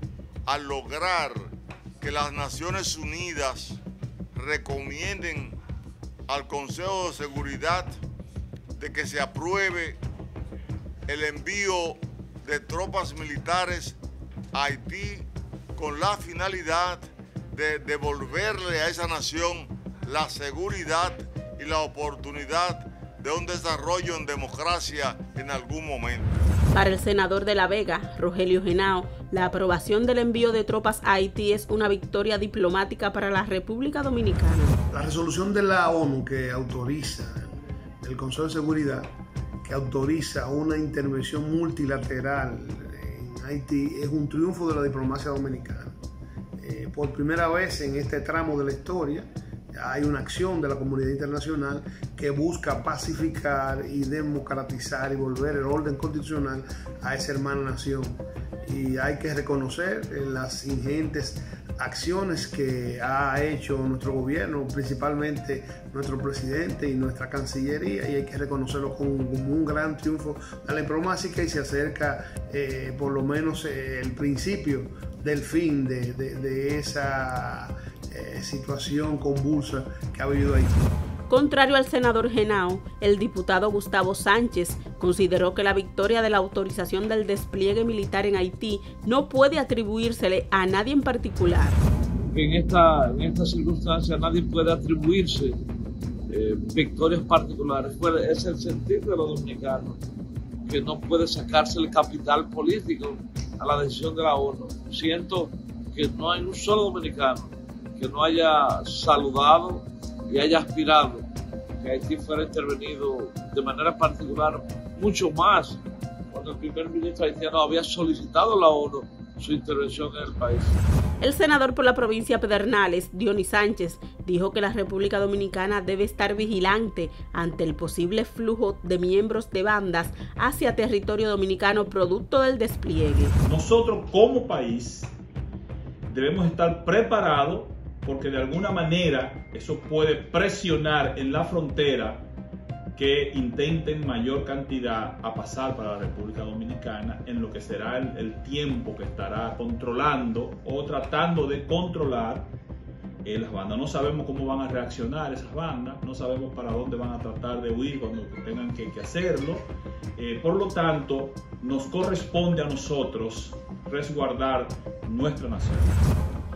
al lograr que las Naciones Unidas recomienden al Consejo de Seguridad de que se apruebe el envío de tropas militares a Haití con la finalidad de devolverle a esa nación la seguridad y la oportunidad de un desarrollo en democracia en algún momento. Para el senador de La Vega, Rogelio Genao, la aprobación del envío de tropas a Haití es una victoria diplomática para la República Dominicana. La resolución de la ONU que autoriza, el Consejo de Seguridad, que autoriza una intervención multilateral en Haití, es un triunfo de la diplomacia dominicana. Eh, por primera vez en este tramo de la historia, hay una acción de la comunidad internacional que busca pacificar y democratizar y volver el orden constitucional a esa hermana nación. Y hay que reconocer eh, las ingentes acciones que ha hecho nuestro gobierno, principalmente nuestro presidente y nuestra cancillería, y hay que reconocerlo como, un gran triunfo de la diplomacia y se acerca eh, por lo menos eh, el principio del fin de, de esa eh, situación convulsa que ha ahí. Contrario al senador Genao, el diputado Gustavo Sánchez consideró que la victoria de la autorización del despliegue militar en Haití no puede atribuírsele a nadie en particular. En esta, en esta circunstancia nadie puede atribuirse eh, victorias particulares. Es el sentir de los dominicanos que no puede sacarse el capital político a la decisión de la ONU. Siento que no hay un solo dominicano que no haya saludado y haya aspirado que Haití fuera intervenido de manera particular mucho más cuando el primer ministro haitiano había solicitado a la ONU su intervención en el país. El senador por la provincia Pedernales, Dionis Sánchez, dijo que la República Dominicana debe estar vigilante ante el posible flujo de miembros de bandas hacia territorio dominicano producto del despliegue. Nosotros como país debemos estar preparados porque de alguna manera eso puede presionar en la frontera que intenten mayor cantidad a pasar para la República Dominicana en lo que será el, tiempo que estará controlando o tratando de controlar eh, las bandas. No sabemos cómo van a reaccionar esas bandas, no sabemos para dónde van a tratar de huir cuando tengan que, hacerlo. Eh, por lo tanto, nos corresponde a nosotros resguardar nuestra nación.